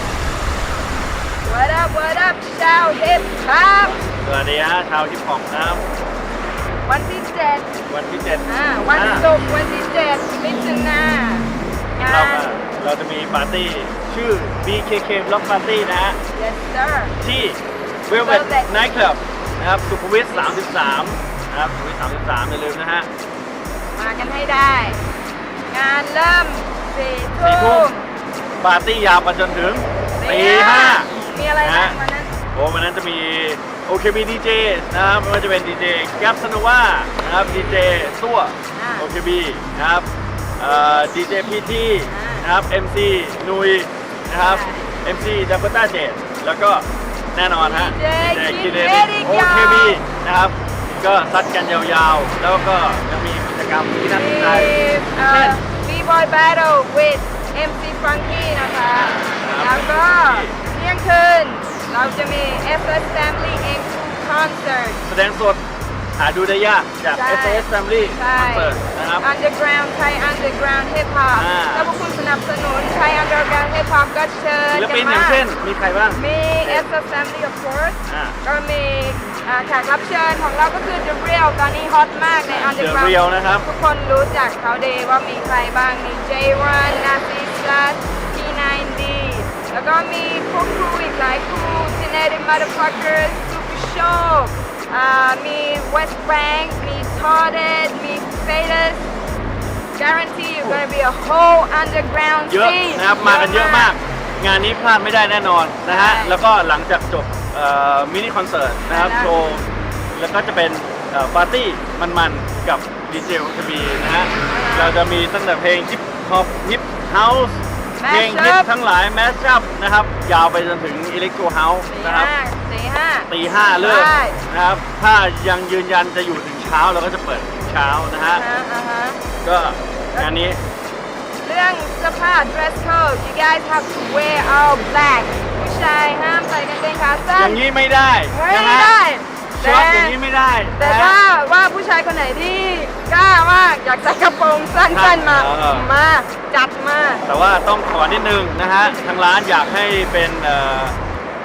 What up, what up, ชาวฮิปฮอปสวัสดีฮะชาวฮิปฮอปนะครับวันที่เจ็ดวันที่เจ็ดอ่าวันศุกร์วันที่เจ็ดมิถุนางาเรานก็เราจะมีปาร์ตี้ชื่อ BKK Block Party นะฮะ yes sir ที่ Velvet Velvet Night Club นะครับสุขุมวิท33 นะครับสุขุมวิท33อย่าลืมนะฮะ มากันให้ได้ งานเริ่มสี่สี่ทุ่ทุ่มมปาร์ตี้ยาวไปจนถึงตีห้า มีอะไรบ้างวันนั้น โอ้วันนั้นจะมี OKB DJ นะครับไม่ว่าจะเป็น DJ แก p สโนวานะครับ DJ ตัวอ่า OKB นะครับเอ่อ DJ PT อ่านนะครับ MC นุยนะครับ MC ดับเบิลต้าเจดแล้วก็แน่นอนฮะ DJ คิเด Kinetic OKB นะครับ ก็ซัดกันยาวๆ แล้วก็ยังมีกิจกรรมที่น่าสนใจเอ่อ B-boy battle with MC Funky นะคะครับแล้วก็เที่ยงคืน เราจะมี FS Family X Concert แสดงสดหาดูได้ยากจากใช่ SAS Family ใช่ Concert นะครับ Underground ไทย Underground Hip Hop อ่าถ้าพวกคุณส นับสนุนไทย Underground Hip Hop ก็เชิญศิลกัปินนอย่ามางเช่น มีใครบ้าง มี FS Family of course อ่า ก็มีอ่าแขกรับเชิญของเราก็คือ The Real ตอนนี้ฮอตมากใน The Underground Real นะครับ ทุกคนรู้จักเขาดีว่ามีใครบ้าง มี J1 Nazi Slash T9D แล้วก็มีพวกครูอีกหลายครู Genetic Motherfuckers Super Show อ่ามี West Bank มี Torded มี Fadus Guarantee you're gonna be a whole underground เยอะ scene นะครับ มากันเยอะมาก งานนี้พลาดไม่ได้แน่นอนนะฮะ ใช่แล้วก็หลังจากจบมินิคอนเสิร์ตนะครับ ใช่แล้ว โชว์ แล้วก็จะเป็นเอ่อปาร์ตี้มันๆ กับดีเจทบีนะฮะ เราจะมีตั้งแต่เพลงฮิปฮอปฮิปเฮาส์ Mash เพลงฮิต up ทั้งหลาย แมชอัพนะครับ ยาวไปจนถึงอิเล็กโทรเฮาส์ตีนะครับ ห้าตีห้า ตีห้าเลิกใช่ นะครับ ถ้ายังยืนยันจะอยู่ถึงเช้าเราก็จะเปิด เช้านะฮะ อ่าฮะอ่าฮะ ก็งานนี้ เรื่องเสื้อผ้า dress code you guys have to wear all black ผู้ชายห้ามใส่กางเกงขาสั้อนย่างนี้ไม่ได้เฮ้ยนะไม่ฮะได้ช็อตอย่างนี้ไม่ได้แต่นะถ้าฮะว่าผู้ชายคนไหนที่กล้ามากอยากใส่กระโปรงสั้นๆมาเออ มาจัดมาแต่ว่าต้องขอนิดนึงนะฮะ ทางร้านอยากให้เป็นเอ่อ